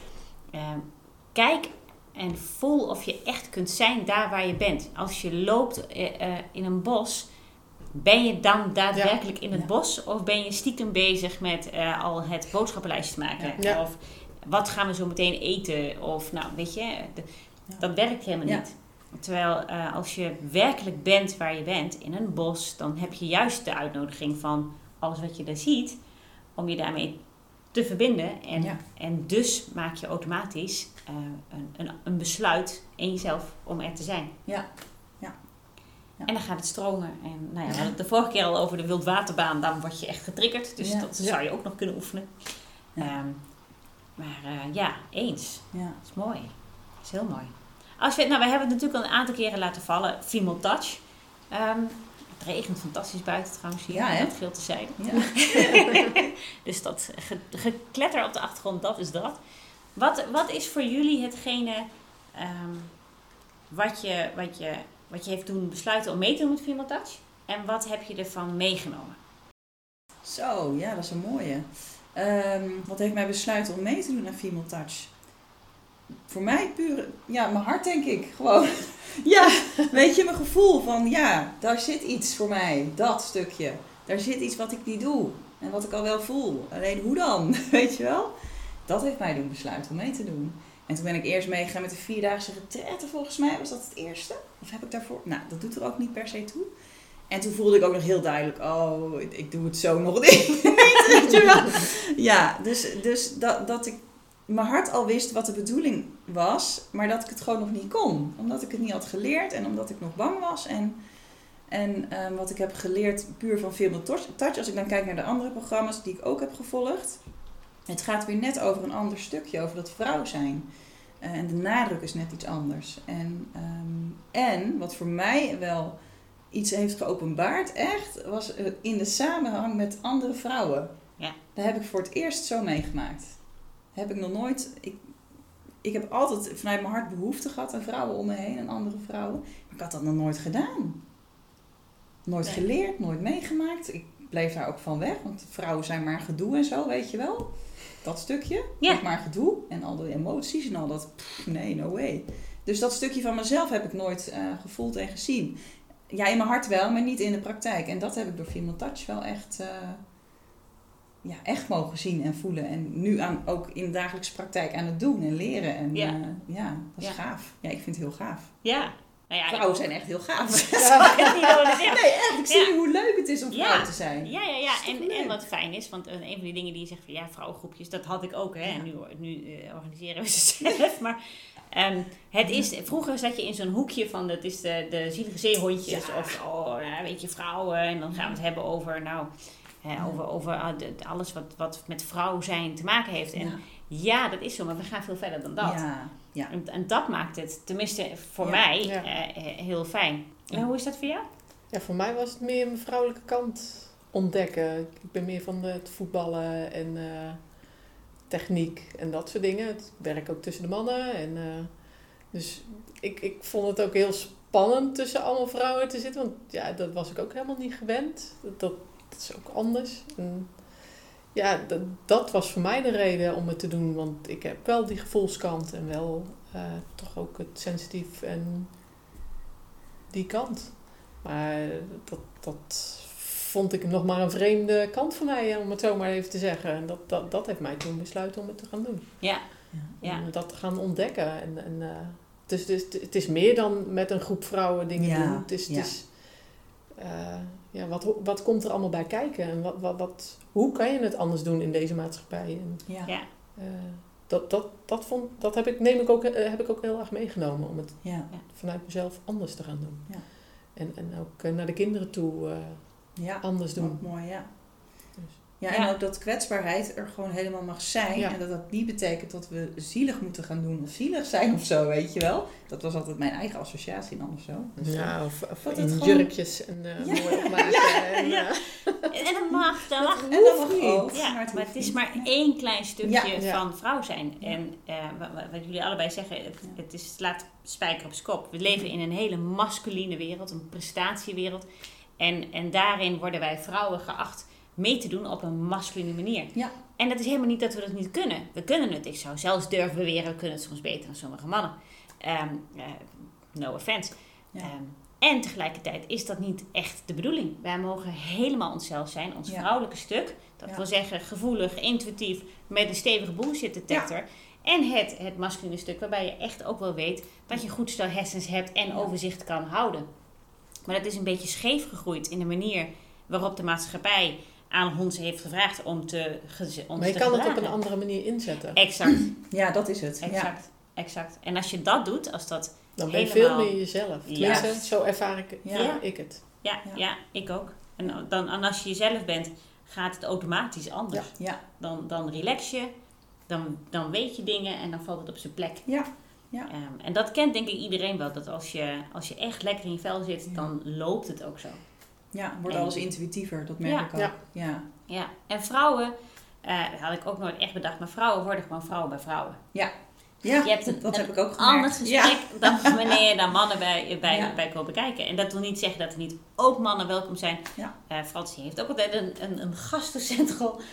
Ehm, kijk en voel of je echt kunt zijn daar waar je bent. Als je loopt eh, eh, in een bos, ben je dan daadwerkelijk in het Ja. bos? Of ben je stiekem bezig met eh, al het boodschappenlijstje te maken? Of wat gaan we zo meteen eten? Of nou, weet je, de- dat werkt helemaal niet. Terwijl eh, als je werkelijk bent waar je bent, in een bos, dan heb je juist de uitnodiging van alles wat je daar ziet, om je daarmee te verbinden. En, Ja. en dus maak je automatisch eh, een, een, een besluit in jezelf om er te zijn. Ja. Ja. Ja. En dan gaat het stromen. En nou ja, we hadden het de vorige keer al over de wildwaterbaan. Dan word je echt getriggerd. Dus dat zou je ook nog kunnen oefenen. Ehm, maar eh, ja, eens. Ja. Dat is mooi. Dat is heel mooi. Als we, nou, we hebben het natuurlijk al een aantal keren laten vallen. Female touch. Ehm, het regent fantastisch buiten trouwens hier. Ja? Dat veel te zijn. Ja. Dus dat ge- gekletter op de achtergrond, dat is dat. Wat, wat is voor jullie hetgene ehm, wat, je, wat, je, wat je heeft doen besluiten om mee te doen met Female Touch? En wat heb je ervan meegenomen? Zo, ja, dat is een mooie. Ehm, wat heeft mij besluiten om mee te doen aan Female Touch? Voor mij puur, ja, mijn hart denk ik. Gewoon, ja, weet je, mijn gevoel van, ja, daar zit iets voor mij. Dat stukje. Daar zit iets wat ik niet doe. En wat ik al wel voel. Alleen hoe dan? Weet je wel? Dat heeft mij doen besluiten om mee te doen. En toen ben ik eerst meegegaan met de vierdaagse retraite, volgens mij. Was dat het eerste? Of heb ik daarvoor... Nou, dat doet er ook niet per se toe. En toen voelde ik ook nog heel duidelijk, oh, ik- doe het zo nog niet. Weet je wel? Ja, dus, dus dat, dat ik mijn hart al wist wat de bedoeling was, maar dat ik het gewoon nog niet kon. Omdat ik het niet had geleerd en omdat ik nog bang was. En, en ehm, wat ik heb geleerd puur van Film Touch, als ik dan kijk naar de andere programma's die ik ook heb gevolgd. Het gaat weer net over een ander stukje, over dat vrouw zijn. Eh, en de nadruk is net iets anders. En, ehm, en wat voor mij wel iets heeft geopenbaard, echt, was eh, in de samenhang met andere vrouwen. Ja. Daar heb ik voor het eerst zo meegemaakt. Heb ik nog nooit. Ik, ik heb altijd vanuit mijn hart behoefte gehad aan vrouwen om me heen en andere vrouwen. Maar ik had dat nog nooit gedaan. Nooit Nee. geleerd, nooit meegemaakt. Ik bleef daar ook van weg, want vrouwen zijn maar gedoe en zo, weet je wel. Dat stukje, Ja. maar gedoe en al die emoties en al dat. pff, nee, no way. Dus dat stukje van mezelf heb ik nooit eh, gevoeld en gezien. Ja, in mijn hart wel, maar niet in de praktijk. En dat heb ik door Female Touch wel echt, eh, ja, echt mogen zien en voelen. En nu aan, ook in de dagelijkse praktijk aan het doen en leren. En Ja. ja, ja dat is Ja. gaaf. Ja, ik vind het heel gaaf. Ja. Nou ja, Vrouwen zijn echt heel gaaf. Ja. Nee, echt. Ik zie hoe leuk het is om vrouw te zijn. Ja, ja, ja. En, en wat fijn is, want eh, een van die dingen die je zegt van ja, vrouwengroepjes, dat had ik ook, hè. En nu, nu eh, organiseren we ze zelf. Maar ehm, het is, vroeger zat je in zo'n hoekje van, dat is de, de zielige zeehondjes. Ja. Of, oh, ja, weet je, vrouwen. En dan gaan we het hebben over, nou, hè, Ja. over, over ah, alles wat, wat met vrouw zijn te maken heeft. En Ja. ja, dat is zo, maar we gaan veel verder dan dat. Ja. ja. En, en dat maakt het, tenminste voor Ja. mij, Ja. eh, eh, heel fijn. En hoe is dat voor jou? Ja, voor mij was het meer mijn vrouwelijke kant ontdekken. Ik ben meer van het voetballen en eh, techniek en dat soort dingen. Ik werk ook tussen de mannen. En, eh, dus ik, ik vond het ook heel spannend tussen allemaal vrouwen te zitten. Want ja, dat was ik ook helemaal niet gewend. Dat, dat, dat is ook anders. En, ja, dat, dat was voor mij de reden om het te doen. Want ik heb wel die gevoelskant en wel eh, toch ook het sensitief en die kant. Maar dat, dat vond ik nog maar een vreemde kant van mij, om het zo maar even te zeggen. En dat, dat, dat heeft mij toen besluiten om het te gaan doen. Ja. Ja. Om dat te gaan ontdekken. En, en, eh, dus, dus het is meer dan met een groep vrouwen dingen Ja, doen. Het is, ja. het is eh, ja, wat, wat komt er allemaal bij kijken? En wat, wat, wat, hoe kan je het anders doen in deze maatschappij? En, Ja. Ja. eh, dat, dat, dat, vond, dat heb, ik, neem ik ook, eh, heb ik ook heel erg meegenomen om het Ja. vanuit mezelf anders te gaan doen. Ja. En, en ook eh, naar de kinderen toe eh, Ja. anders doen. Ook mooi, ja. Ja, Ja. en ook dat kwetsbaarheid er gewoon helemaal mag zijn. Ja. En dat dat niet betekent dat we zielig moeten gaan doen of zielig zijn of zo, weet je wel. Dat was altijd mijn eigen associatie dan of zo. Dus, Ja, of, of Dat in het gewoon- jurkjes en eh Ja. mooi opmaken. en, Ja. eh, En dat mag, dat mag. En dat hoeft mag niet. ook. Ja, maar het maar hoeft het is maar één klein stukje van vrouw zijn. En eh, wa- wa- wat, jullie allebei zeggen, het, het, is, het slaat spijker op z'n kop. We leven in een hele masculine wereld, een prestatiewereld. En, en daarin worden wij vrouwen geacht mee te doen op een masculine manier. Ja. En dat is helemaal niet dat we dat niet kunnen. We kunnen het. Ik zou zelfs durven beweren, we kunnen het soms beter dan sommige mannen. Ehm, eh, no offense. Ja. Ehm, en tegelijkertijd is dat niet echt de bedoeling. Wij mogen helemaal onszelf zijn, ons Ja. vrouwelijke stuk. Dat Ja. wil zeggen gevoelig, intuïtief, met een stevige bullshit detector. En het, het masculine stuk waarbij je echt ook wel weet dat je goed stel hersens hebt en overzicht kan houden. Maar dat is een beetje scheef gegroeid in de manier waarop de maatschappij aan ons heeft gevraagd om te, ons maar je te kan het op een andere manier inzetten. Exact, ja, dat is het. Ja. exact. exact. En als je dat doet, als dat... Dan ben je Helemaal. veel meer jezelf. Ja. Zo ervaar ik, Ja. ja. ik het. Ja, ja. Ja. ik ook. En, dan, en als je jezelf bent, gaat het automatisch anders. Ja. Dan, dan relax je, dan, dan weet je dingen en dan valt het op zijn plek. Ja. Ja. Ehm, en dat kent denk ik iedereen wel. Dat als je, als je echt lekker in je vel zit, Ja. dan loopt het ook zo. Ja, wordt En- alles intuïtiever, dat merk Ja. ik al. Ja. Ja. Ja, en vrouwen, eh, dat had ik ook nooit echt bedacht, maar vrouwen worden gewoon vrouwen bij vrouwen. Ja, Je hebt een, dat een heb ik ook ander gemerkt. gesprek dan wanneer je dan mannen bij, bij, Ja. bij komen kijken. En dat wil niet zeggen dat er niet ook mannen welkom zijn. Ja. Eh, Fransie heeft ook altijd een, een, een gastencentrum.